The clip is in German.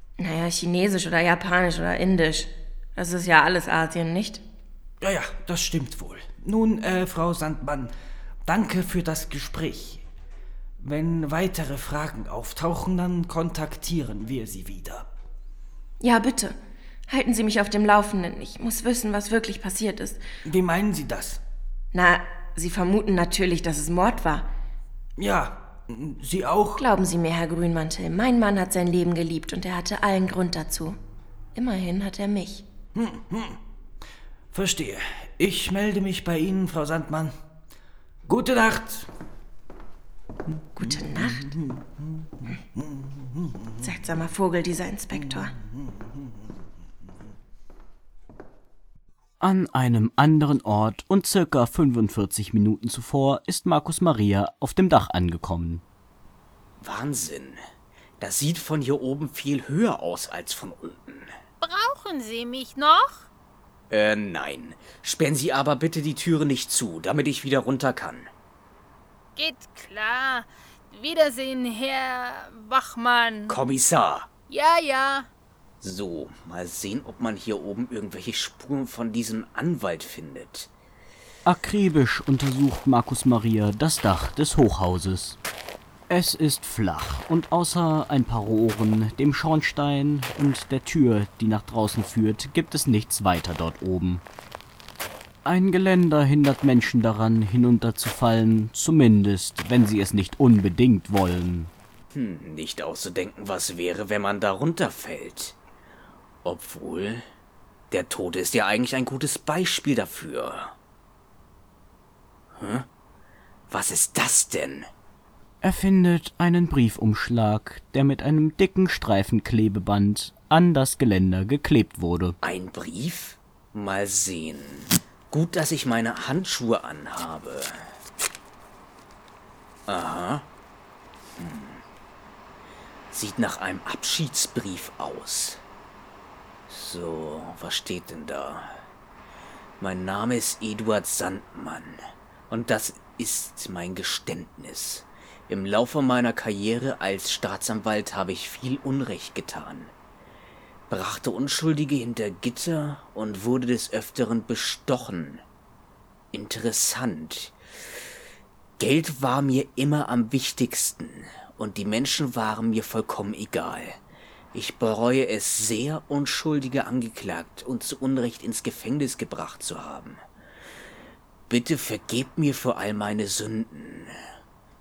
Naja, Chinesisch oder Japanisch oder Indisch. Das ist ja alles Asien, nicht? Ja, ja, das stimmt wohl. Nun, äh, Frau Sandmann, danke für das Gespräch. Wenn weitere Fragen auftauchen, dann kontaktieren wir Sie wieder. Ja, bitte. Halten Sie mich auf dem Laufenden. Ich muss wissen, was wirklich passiert ist. Wie meinen Sie das? Na, Sie vermuten natürlich, dass es Mord war. Ja, Sie auch? Glauben Sie mir, Herr Grünmantel, mein Mann hat sein Leben geliebt und er hatte allen Grund dazu. Immerhin hat er mich. Hm, hm. Verstehe. Ich melde mich bei Ihnen, Frau Sandmann. Gute Nacht. Gute Nacht? Seltsamer Vogel, dieser Inspektor. An einem anderen Ort und circa 45 Minuten zuvor ist Markus Maria auf dem Dach angekommen. Wahnsinn. Das sieht von hier oben viel höher aus als von unten. Brauchen Sie mich noch? Äh, nein. Sperren Sie aber bitte die Türe nicht zu, damit ich wieder runter kann. Geht klar. Wiedersehen, Herr Wachmann. Kommissar. Ja, ja. So, mal sehen, ob man hier oben irgendwelche Spuren von diesem Anwalt findet. Akribisch untersucht Markus Maria das Dach des Hochhauses. Es ist flach und außer ein paar Rohren, dem Schornstein und der Tür, die nach draußen führt, gibt es nichts weiter dort oben. Ein Geländer hindert Menschen daran, hinunterzufallen, zumindest wenn sie es nicht unbedingt wollen. Hm, nicht auszudenken, was wäre, wenn man da runterfällt. Obwohl, der Tod ist ja eigentlich ein gutes Beispiel dafür. Hä? Was ist das denn? Er findet einen Briefumschlag, der mit einem dicken Streifen Klebeband an das Geländer geklebt wurde. Ein Brief? Mal sehen. Gut, dass ich meine Handschuhe anhabe. Aha. Hm. Sieht nach einem Abschiedsbrief aus. So, was steht denn da? Mein Name ist Eduard Sandmann und das ist mein Geständnis. Im Laufe meiner Karriere als Staatsanwalt habe ich viel Unrecht getan, brachte Unschuldige hinter Gitter und wurde des Öfteren bestochen. Interessant. Geld war mir immer am wichtigsten und die Menschen waren mir vollkommen egal. Ich bereue es sehr, Unschuldige angeklagt und zu Unrecht ins Gefängnis gebracht zu haben. Bitte vergebt mir für all meine Sünden.